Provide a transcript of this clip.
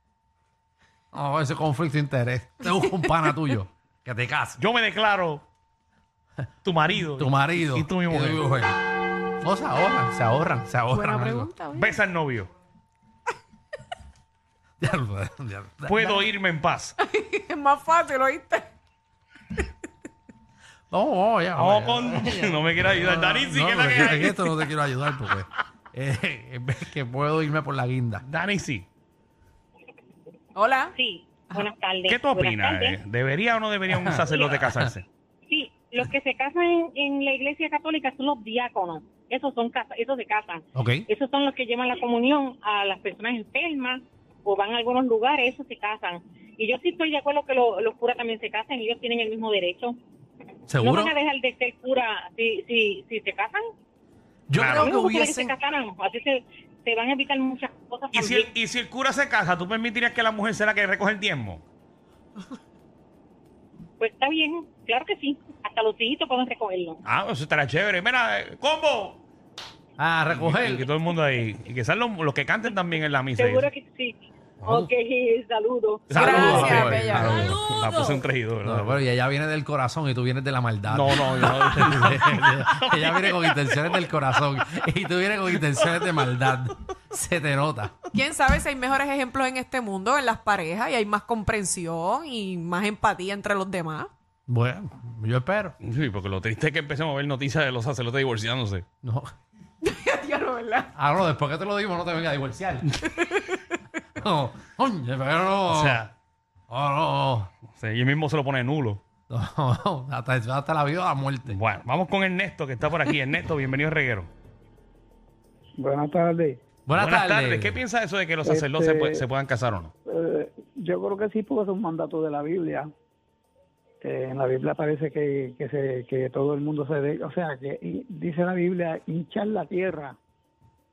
Oh, ese conflicto de interés. Te busco un pana tuyo. que te cases. Yo me declaro tu marido. Tu marido. Eh, Y tú eh. mi mujer. No se ahorran, se ahorran, se ahorran. Buena algo. pregunta. oye. Besa al novio. Ya lo- ya lo- Puedo irme en paz. Es más fácil, ¿oíste? No, no, ya. No, ya, con- ya, ya. Oh, no me quiero ayudar. Dani, sí Ah, no, que es la pero que en hay. esto no te quiero ayudar porque eh, es que puedo irme por la guinda. Dani, sí. Hola. Sí, buenas tardes. ¿Qué tú Buenas opinas? tardes. eh? ¿Debería o no debería un sacerdote casarse? Sí, los que se casan en, en la iglesia católica son los diáconos. Esos son casa- esos se casan. ¿Ok? Esos son los que llevan la comunión a las personas enfermas o van a algunos lugares, esos se casan. Y yo sí estoy de acuerdo que lo- los curas también se casan, ellos tienen el mismo derecho. No ¿Seguro? van a dejar de ser cura si, si, si se casan. Yo Claro. A creo mí que me gustaría que se hubiesen... casaran, así se, se van a evitar muchas cosas. ¿Y si, también. el, y si el cura se casa, ¿tú permitirías que la mujer sea la que recoge el diezmo? Pues está bien, claro que sí. Hasta los hijitos pueden recogerlo. Ah, eso estará chévere. Mira, eh, combo. Ah, Y que recoger. todo el mundo ahí. Y que sean los, los que canten también en la misa. Seguro que sí. Ok, saludos. Saludos, Gracias, Joel. bella. Saludos. La puse un traidor. No, No, pero y ella viene del corazón y tú vienes de la maldad. no, no, yo no. ella viene con intenciones del corazón y tú vienes con intenciones de maldad. Se te nota. ¿Quién sabe si hay mejores ejemplos en este mundo, en las parejas, y hay más comprensión y más empatía entre los demás? Bueno, yo espero. Sí, porque lo triste es que empecemos a ver noticias de los sacerdotes divorciándose. No. Diablo, ¿verdad? Ah, no, después que te lo digo, no te venga a divorciar. no, oye, pero no. O sea, Oh, no, o sea, ellos mismos se lo pone nulo. no. No, no, hasta, hasta la vida o la muerte. Bueno, vamos con Ernesto, que está por aquí. Ernesto, bienvenido al reguero. Buenas tardes. Buenas, tardes. ¿Qué piensa eso de que los sacerdotes Este- pue- se puedan casar o no? Eh, yo creo que sí, porque es un mandato de la Biblia. Eh, en la Biblia parece que, que, se, que todo el mundo se... De, o sea, que y- dice la Biblia, hinchar la tierra.